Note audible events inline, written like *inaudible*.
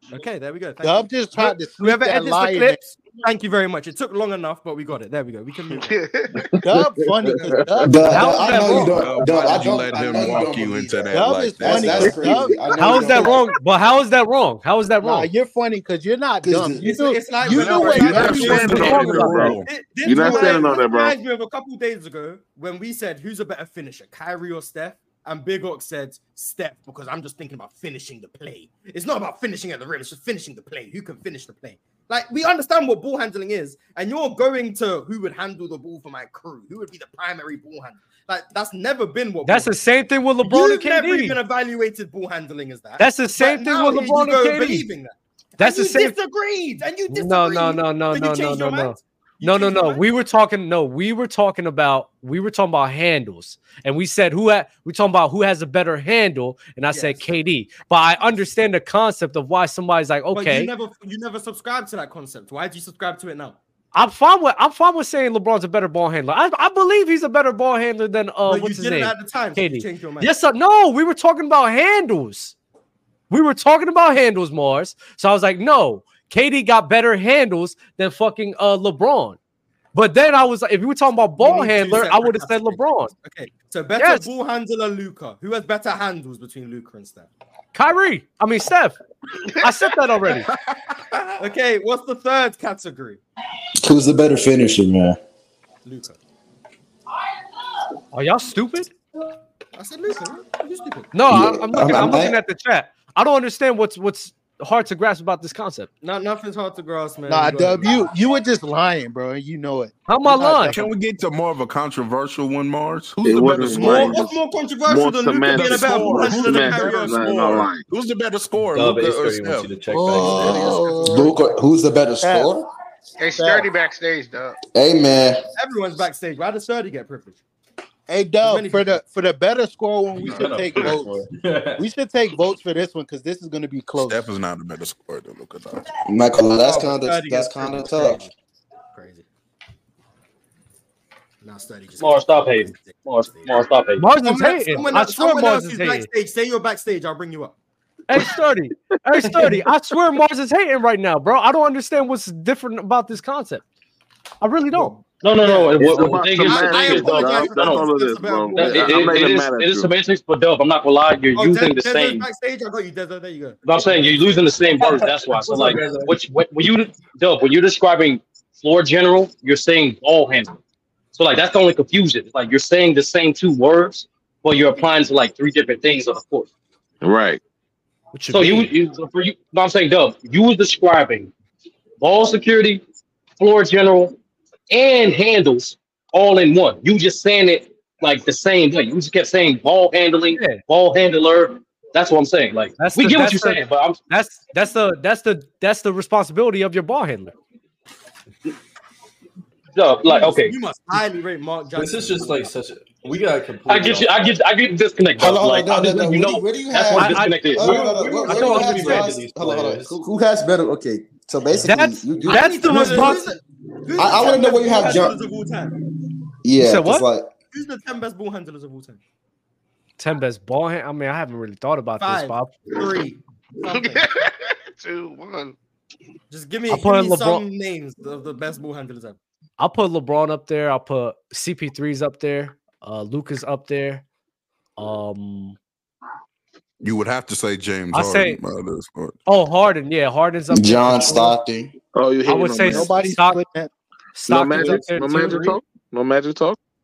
Okay, there we go. Thank you. Dub just Who- tried to sneak Whoever that edits the lie in there. clips, thank you very much. It took long enough, but we got it. There we go. We can move on. *laughs* Dub funny because Dub Dub, is how Dub, is I that know you wrong? don't Dub, Dub, why I did you don't let I him know you walk don't you believe into that. that Dub like is That's that, funny that's because bro? Dub crazy. I know you How is don't that believe wrong? But how is that wrong? How is that nah, wrong? you're funny because you're not because dumb. the You It's knew it's like you when I knew was what You're trying to not We everyone was just talking about that. knew. standing on that, bro. Thi- This You're not standing reminds on this that, bro. reminds me of a couple days ago when we said who's a better finisher, Kyrie or Steph, and Big Ox said Steph because I'm just thinking about finishing the play. It's not about finishing at the rim; it's just finishing the play. Who can finish the play? Like we understand what ball handling is, and you're going to who would handle the ball for my crew, who would be the primary ball handler. Like that's never been what. That's Ball the same thing with LeBron and You've never KD. even evaluated ball handling as that. That's the But same thing now with here you LeBron and go KD. believing that. That's And the you same. disagreed. And you No, no, disagreed. no, no, So you no, no, changed no, your mind? no. You No, no, changed your no. mind? We were talking. No, we were talking about. We were talking about handles, and we said who. Ha- we talking about who has a better handle, and I said Yes. KD. But I understand the concept of why somebody's like, But you okay, never you never subscribed to that concept. Why do you subscribe to it now? I'm fine with. I'm fine with saying LeBron's a better ball handler. I, I believe he's a better ball handler than uh, But you what's his didn't name, at the time, so you KD. changed your mind. Yes, sir. No, we were talking about handles. We were talking about handles, Mars. So I was like, no, KD got better handles than fucking uh LeBron. But then I was like, if you were talking about ball need two handler, I separate would have said LeBron. Okay, so better Yes. ball handler Luca. Who has better handles between Luca and Steph? Kyrie. I mean Steph. I said that *laughs* already. Okay, what's the third category? Who's the better finisher, man? Luca. Are y'all stupid? I said Luca. Who's stupid? No, Yeah, I'm, I'm looking. I'm- I'm, I'm looking not- at the chat. I don't understand what's what's hard to grasp about this concept. No, nothing's hard to grasp, man. Nah, You gotta- Dub, you you were just lying, bro. and You know it. How am I You're not lying? Can we get to more of a controversial one, Mars? Who's It the better wasn't scorer? lying. More, what's more More controversial than Luca being a semantics. better ball More handler than Kyrie semantics. Irving? Not, not lying. Who's the better scorer, Dub Luka or A30 wants Steph? you to check Oh, Luca, who's the better scorer? They sturdy backstage, dog. Hey man, Everyone's backstage. Why does Sturdy get privilege? hey many Dub, for the for the better score one, we backstage. should take votes. We should take votes for this one because this is going to be close. Steph is not the better scorer than Luka. Doncic. *laughs* Michael, that's Oh, kind of Sturdy that's gets kind of privilege. tough. Crazy. Now Sturdy just. Mars, stop hating. Mars, Mars, stop hating. Mars is Someone else, hating. someone I else, swear someone Mars else is who's hating. backstage. Say you're backstage. I'll bring you up. Hey Sturdy. Hey Sturdy. I swear Mars is hating right now, bro. I don't understand what's different about this concept. I really don't. No, no, no. It's What, what about the thing is, I, the I thing is, dog. apologize semantics. for That's No, no. all it is, bro. no. That- Yeah, it- I'm it- not it even is mad at it is you. semantics, but Dub, I'm not gonna lie. You're Oh, using Des, the Des is same. backstage. I got you, Des. There you go. But I'm saying you're using the same words. That's why. What's So up, like, guys? which when when you Dub, when you're describing floor general, you're saying ball handler. So like, that's the only confusion. It's Like you're saying the same two words, but you're applying to like three different things on the court. Right. What you So you, mean? you so for you, no, I'm saying Dub, you were describing ball security, floor general, and handles all in one. You just saying it like the same way. You just kept saying ball handling, Yeah. ball handler. That's what I'm saying. Like That's we the- get what that's you're the- saying, but I'm That's that's the that's the that's the responsibility of your ball handler. Dub, like you must, okay. You must highly rate Mark Jackson. This is just like such a. We got completely. I get you. I off- get. I get the disconnect. Hold Dub. on, hold Like on, I'm no, just Oh, no, no. letting you Where do, where know do you that's have? Oh, what the disconnect is. Hold We on, were, hold we were on. Where, I where do thought you talking I back was have to Josh? these Hold on, hold on. players. Who, who has better? Okay, so basically, That's you, you I that's need the to know who's response. the, who's I, the I want to ten know best where you ball have John. handlers of all time. You Yeah, said because what? like Who's the ten best ball handlers of all time? Ten best ball hand. I mean, I haven't really thought about this, Five, Bob. three, something. *laughs* Two, one. Just give I me give put me LeBron- some names of the best ball handlers ever. I'll put LeBron up there. I'll put CP3's up there. Uh Luca's up there. Um You would have to say James I Harden. say- uh, that's what- oh Harden. Yeah, Harden's up there. John for sure. Stockton. Oh, you I hating would on say magic? Stock, Nobody's splitting that. No Stockton's up magic. there No too. magic talk. No magic talk.